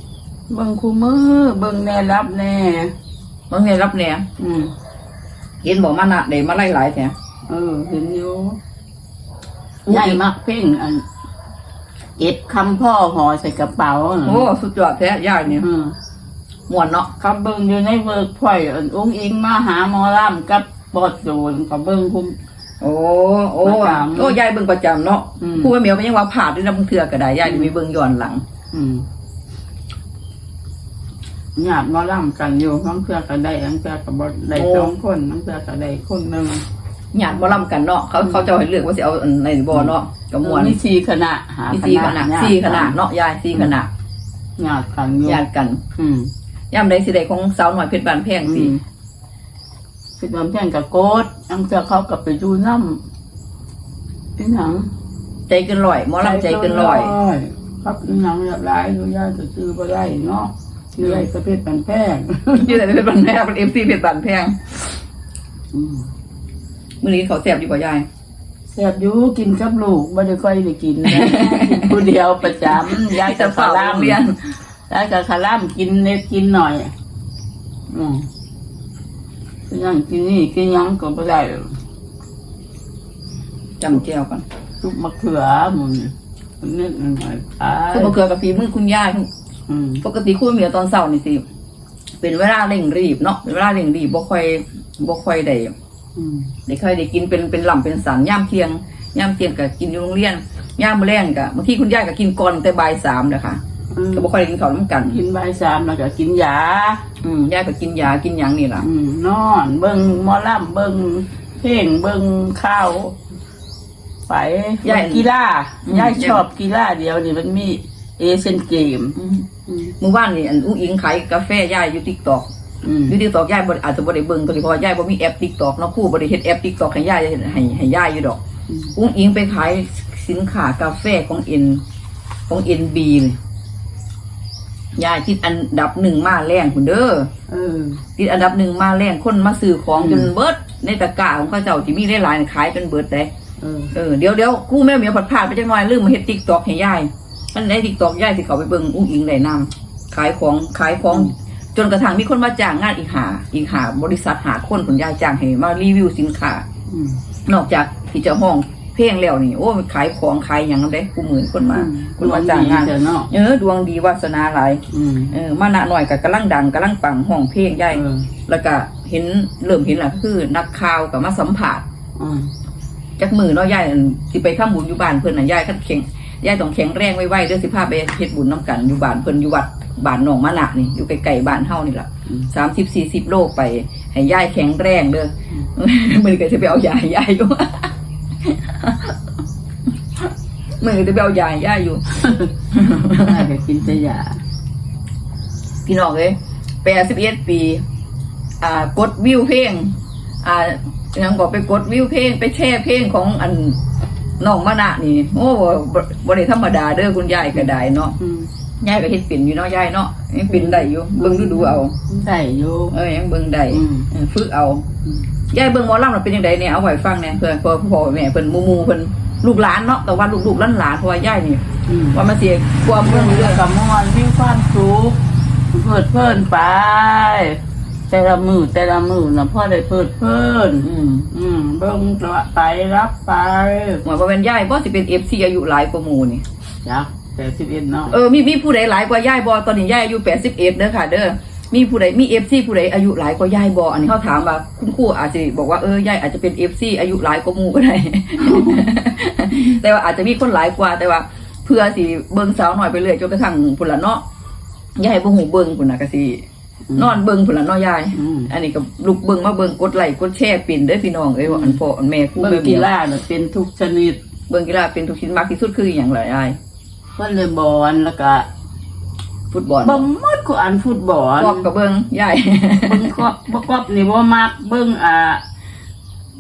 เบิ่งครูมือเบิ่งแน่รับแน่ เบิ่งเนี่ยรับแหน่อืมเห็นบอกมานะได้มาไล่หลายแท้เออ เห็นอยู่ใหญ่มากเพ่งอันเก็บคำพ่อห่อใส่กระเป๋าน่ะโอ้สุดยอดแท้ยายเนี่ยอืมม่วนเนาะเขาเบิ่งอยู่ในเวิร์กพอยต์อันอุ้งอิงมาหาหมอลำกับบอดโจนเขาเบิ่งคุมโอ้โอ้ประจำโอ้ยายเบิ่งประจำเนาะอืมผู้ว่าเหมียวเป็นยังว่าผ่าด้วยน้ำเถื่อก็ได้ยายจะมีเบิ่งย้อนหลัง อืม หยาดหมอลำกันอยู่น้องเพื่อก็ได้น้องเพื่อก็บดได้สองคนน้องเพื่อก็ได้คนหนึ่งหยาดบ่ลำกันเนาะเขาเขาจะให้เลือกว่าสิเอาอันไหนบ่เนาะกับม่วนมีสี่คณะหามีสี่ขนาดญติสี่ขนาดเนาะยายสี่ขนาดหยาดกันอยู่ญาติกัน อืมย่ำใดสิได้ของสาวหน่อยเพชรบานแพงสิสิบวันเพียงกับโกดน้องเพื่อเขากลับไปดูน้ำอีหนังใจเกินร้อยหมอลำใจเกินร้อยครับอีหนังเรียบร้อยดูยาจะซื้อบ่ได้เนาะ ซื้อได้ประเภทปันแพงอยู่แต่เพชรบานแพงเป็น FC เพชรบานแพงอืมมื้อนี้เขาแซ่บดีกว่ายายแซ่บอยู่กินกับลูกไม่ได้ค่อยได้กินนะกินผู้เดียวประจำยายจะจะฝาฝากกโรล่ามงเรียนยายจะคาร่ามกินเน็ตกินหน่อย อืมกินหยังกินนี่กินหยังก็ไม่ได้จำแก้วก่อนทุกมะเขือมันมันนิดหน่อยไปคือบ่เกลือกับฝีมือคุณยาย อืมปกติคู่เหมียวตอนเช้านี่สิเป็นเวลาเร่งรีบเนาะเป็นเวลาเร่งรีบบ่ค่อยบ่ค่อยได้อืมได้ค่อยได้กินเป็นเป็นลำเป็นสันย่ามเที่ยงย่ามเที่ยงก็กินอยู่โรงเรียนย่ามมื้อแรงก็บางทีคุณยายก็กินก่อนแต่บ่ายสามนะคะอืมก็บ่ค่อยได้กินข้าวนํกัน กินใบายสามแล้วก็กินยา อืมยายก็กินยากินหยังนี่ล่ะอืมนอน เบิ่งหมอลำเบิ่งเพลงเบิ่งข้าวไปยายกีฬายายชอบกีฬาเดียวนี่มันมี เอเชียนเกมอืมเมื่อวานนี่อันอุ้งอิงขายกาแฟยายอยู่ TikTok อืมอยู่ TikTok ยายบ่อาจจะบ่ได้เบิ่งตัวนี้เพราะว่ายายบ่มีแอป TikTok เนาะครูบ่ได้เฮ็ดแอป TikTok ให้ยายให้ให้ยายอยู่ดอกอืมอุ้งอิงไปขายสินค้ากาแฟของเอ็นของเอ็นบีเลยยายติดอันดับหนึ่งมาแรงคุณเด้อเออติดอันดับหนึ่งมาแรงคนมาซื้อของอืมจนเบิดในตะกร้าของเขาเจ้าที่มีหลายๆขายจนเบิดเลยเออเออเดี๋ยวเดี๋ยวกูแม่เหมียวผัดผ่านไปจังหน่อยลืมมาเฮ็ดติ๊กตอกให้ยาย อันในติ๊กตอกยายสิเขาไปเบิ่งอุ้งอิงได้นำขายของขายของ จนกระทั่งมีคนมาจ้างงานอีกหา อีกหา บริษัทหาคนผลยายจ้างให้มารีวิวสินค้าอืมนอกจากที่เจะห้องเพลงแล้วนี่โอ้ขายของขายอย่างนั้นเด้กูหมื่นคนมาคนมาจ้างงานเถอะเนาะเออดวงดีวาสนาหลายอืมเออมานะหน่อยกับกำลังดังกำลังปังห้องเพลงยายเออแล้วก็เห็นเริ่มเห็นแหละคือ นักข่าวกับมาสัมผัสอืมจากมือเนาะยายอั่นสิไปทำบุญอยู่บ้านเพิ่นน่ะยายคันแข็ง ยายต้องแข็งแรงไว้ๆเด้อสิพาไปเฮ็ดบุญน้กัน อยู่บ้านเพิ่นอยู่วัดบ้านหนองมะนะนี่ อยู่ใกลๆบ้านเฮานี่ล่ะสามสิบสี่สิบโลไป ให้ยายแข็งแรงเด้อมือก็จะไปเอายาให้ยายอยู่มือก็จะไปเอายาให้ยายอยู่น่าจะกินแต่ยาพี่น้องเอ้ยแปดสิบเอ็ดปี อ่ากดวิวเพลง อ่ายังบอกไปกดวิวเพลงไปแช่เพลงของอัน น้องมะนะนี่ โอ้บ่บริธรรมดาเด้อคุณยายก็ได้เนาะอืมยายก็เฮ็ดเป็นอยู่เนาะยายเนาะยังเป็นได้อยู่เบิ่งดูดูๆเอาได้อยู่เอ้ยยังเบิ่งได้อืมเออฝึกเอาอืมยายเบิ่งหมอลำน่ะเป็นจังไดเนี่ยเอาไว้ฟังแหน่เพื่อนพ่อพ่อแม่เพิ่นหมู่ๆเพิ่นลูกหลานเนาะแต่ว่าลูกๆหลานๆเพราะว่ายายนี่อืมว่ามันสิความเรื่เรื่อองงเรื่เรื่อองงกับมอนมีความสุขเพิดเพลินไป แต่ละมือแต่ละมือนะพ่อได้เพิดเพลินอืมอืมเบิ่งตัวไปรับไปหมายว่าเป็นยายบ่สิเป็น FC อายุหลายกว่าหมู่นี่จ้ะแต่สิบเอ็ดเนาะเออมีมีผู้ใดหลายกว่ายายบ่ตอนนี้ยายอายุ81เด้อค่ะ เด้อมีผู้ใดมี FC ผู้ใดอายุหลายกว่ายายบ่อันนี้เขาถามว่าคุณครูอาจจะบอกว่าเออยายอาจจะเป็น FC อายุหลายกว่าหมู่ก็ได้ แต่ว่าอาจจะมีคนหลายกว่าแต่ว่าเพื่อสิเบิ่งสาวหน่อยไปเรื่อยจนกระทั่งพุ่นละเนาะยายบ่ฮู้เบิ่งพุ่นน่ะก็สิ นอนเบิ่งพุ่นละเนาะยาย อืม อันนี้ก็ลูกเบิ่งมาเบิ่งกดไลค์กดแชร์เป็นเด้อพี่น้องเอ้ยว่าอันพ่ออันแม่ครูเบิ่งแม่กีเมียฬาน่ะเป็นทุกชนิดเบิ่งกีฬาเป็นทุกชิ้นมากที่สุดคืออหย่างไรยายวอลเลย์บอลแล้วก็ฟุตบอลเบิ่งหมดกูอ่านฟุตบอล กอบกับเบิ้งยาย เบิ่งก็บ่กอบนี่บ่มักเบิ่งอ่า